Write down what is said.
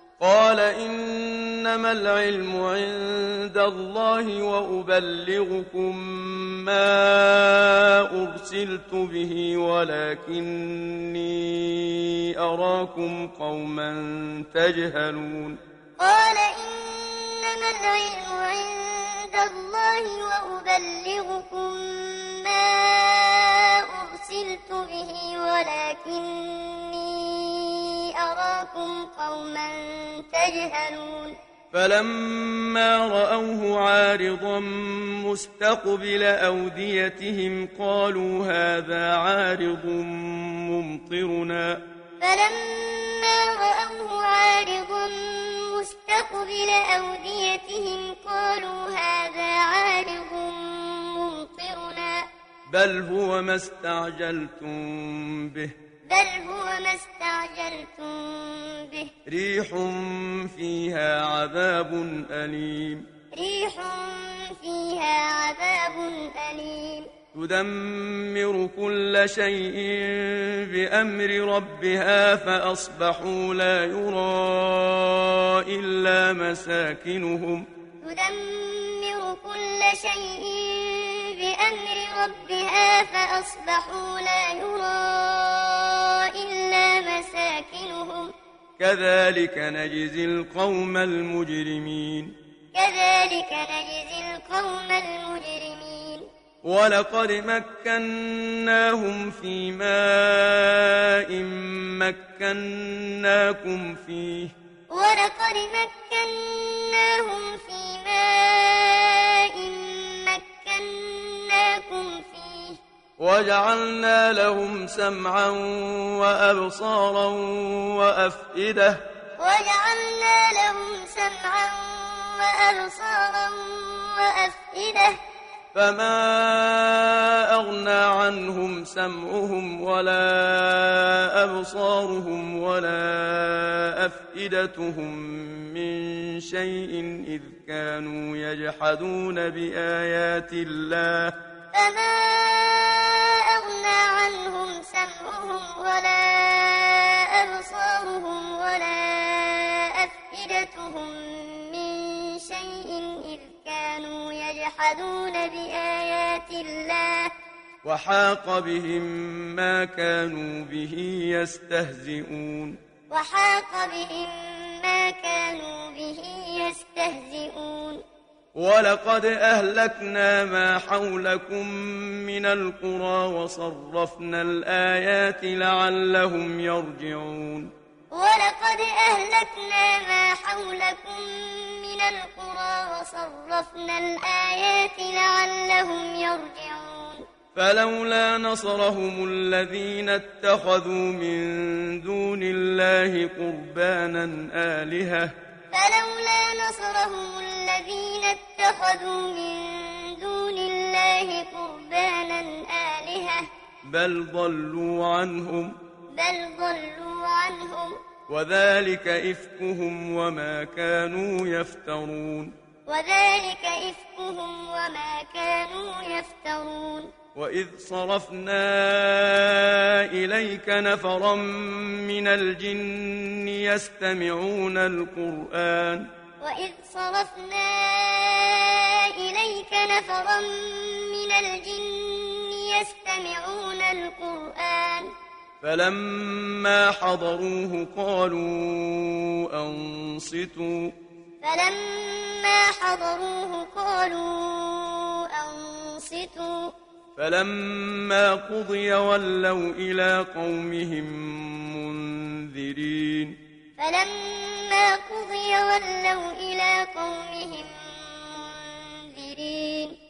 قال إنما العلم عند الله وأبلغكم ما أرسلت به ولكني أراكم قوما تجهلون. قال إنما العلم عند الله وأبلغكم ما أرسلت به ولكني أراكم قوما تجهلون. فلما رأوه عارضا مستقبل أوديتهم قالوا هذا عارض ممطرنا. فلما رأوه قبل أوديتهم قالوا هذا عارض ممطرنا. بل هو ما استعجلتم به. بل هو ما استعجلتم به. ريح فيها عذاب أليم. ريح فيها عذاب أليم. تدمر كل شيء بأمر ربها فأصبحوا لا يرى إلا مساكنهم. تدمر كل شيء بأمر ربها فأصبحوا لا يرى مساكنهم. كذلك نجزي القوم المجرمين. كذلك نجزي القوم المجرمين. ولقد مكناهم في ماء مكناكم فيه. ولقد مكناهم في ماء مكناكم فيه. وجعلنا لهم سمعا وأبصارا وأفئدة. وجعلنا لهم سمعا وأبصارا وأفئدة. فما أغنى عنهم سمعهم ولا أبصارهم ولا أفئدتهم من شيء إذ كانوا يجحدون بآيات الله. فما أغنى عنهم سمعهم ولا أبصارهم ولا أفئدتهم من شيء إذ كانوا يجحدون بآيات الله. وحاق بهم ما كانوا به يستهزئون. وحاق بهم ما كانوا به يستهزئون. ولقد أهلكنا ما حولكم من القرى وصرفنا الآيات لعلهم يرجعون. ولقد أهلكنا ما حولكم من القرى وصرفنا الآيات لعلهم يرجعون. فلولا نصرهم الذين اتخذوا من دون الله قربانا آلهة فلولا نصرهم الذين اتخذوا من دون الله قربانا آلهة. بل ضلوا عنهم. بل ضلوا عنهم. وذلك إفكهم وما كانوا يفترون. وذلك إفكهم وما كانوا يفترون. وإذ صرفنا إليك نفرا من الجن يستمعون القرآن وإذ صرفنا إليك نفرا من الجن يستمعون القرآن فلما حضروه قالوا أنصتوا فلما حضروه قالوا أنصتوا فلما قضي ولوا إلى قومهم منذرين. فلما قضي ولوا إلى قومهم منذرين.